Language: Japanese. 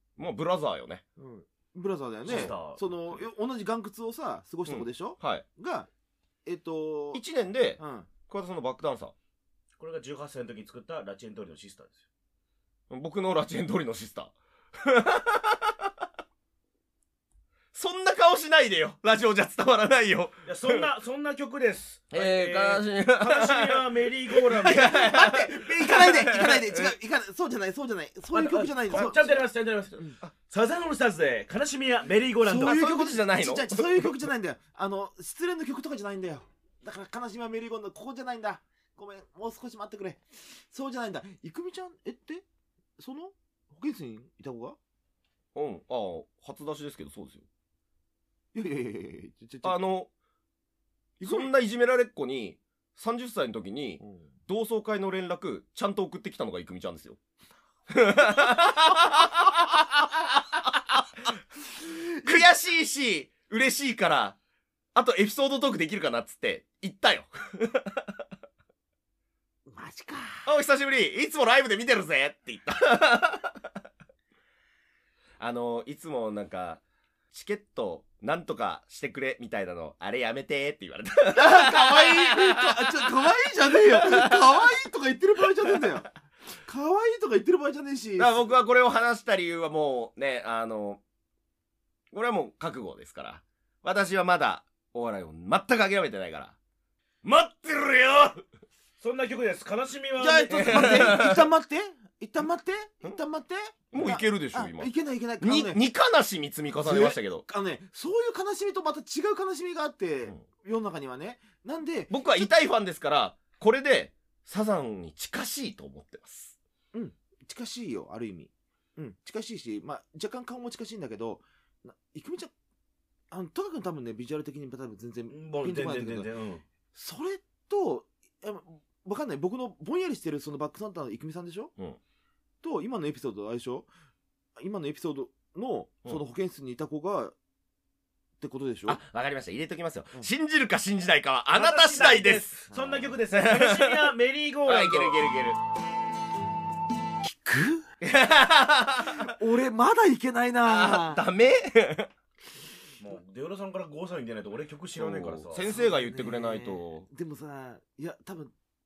まあ、ブラザーよね。うん。ブラザーだよシねスター。その、よ同じ岩窟をさ、過ごした子でしょ、はい。が、えっと、 1年で、うん。桑田さんのバックダンサこれが18歳の時に作ったラチェン通りのシスターですよ。ー。僕のラチェン通りのシスター。 そんな顔しないでよ。ラジオじゃ伝わらないよ。いや、そんな、そんな曲です。えしい。ー、悲しい。悲しいはメリーゴーランド。ち 行かないで行かないで違う行かないそうじゃないそうじゃないそういう曲じゃないゃんとやります、ちゃんとやります。サザンオールスターズで、悲しみやメリーゴーランド。そそうういいうう曲曲じゃないのちっちゃそういう曲じゃないんだよあの失恋の曲とかじゃないんだよだから悲しみはメリーゴーランドここじゃないんだごめんもう少し待ってくれそうじゃないんだいくみちゃんえってその保健室にいた子がうん、ああ、初出しですけど、そうですよ。いやいやいやいやいやちょちょあの、いくそんないじめられっ子に、30歳の時にう、ん同窓会の連絡、ちゃんと送ってきたのがいくみちゃん ですよ。悔しいし、嬉しいから、あとエピソードトークできるかなっつって、行ったよ。マジかお、久しぶりいつもライブで見てるぜって言った。 あの、いつもなんか、チケット、なんとかしてくれ、みたいなの、あれやめてって言われた。かわいいかちょかわいいじゃねえよかわいいとか言ってる場合じゃねえんだよかわいいとか言ってる場合じゃねえしだから僕はこれを話した理由はもうね、あの、これはもう覚悟ですから。私はまだお笑いを全く諦めてないから。待ってるよそんな曲です。悲しみはじゃあ、ちょっと待って、一旦待って、一旦待って、ん一旦待って。もういけるでしょ、あ今い。けないいけない。あのに、ね、に悲しみ積み重ねましたけど。あのね、そういう悲しみとまた違う悲しみがあって、うん世の中にはね。なんで、僕は痛いファンですから、これでサザンに近しいと思ってます。近しいよ、ある意味。うん、近しいし、まあ、若干顔も近しいんだけど、な郁美ちゃん、あの、とかくん多分ね、ビジュアル的に多分全然、もう全然全然。うんそれと、えわかんない。僕のぼんやりしてるそのバックサンタの郁美さんでしょうんと、今のエピソード、あれでしょ今のエピソードの、うんその保健室にいた子が、ってことでしょあ、わかりました。入れときますよ。うん信じるか信じないかはあなた次第です。そんな曲です。悲しみはメリーゴーあ、ランいけド。るいけるいける。く俺まだいけない あなダメもう、デオロさんからゴーサイン出ないと俺曲知らないからさ。先生が言ってくれないそうと。でもさいや多分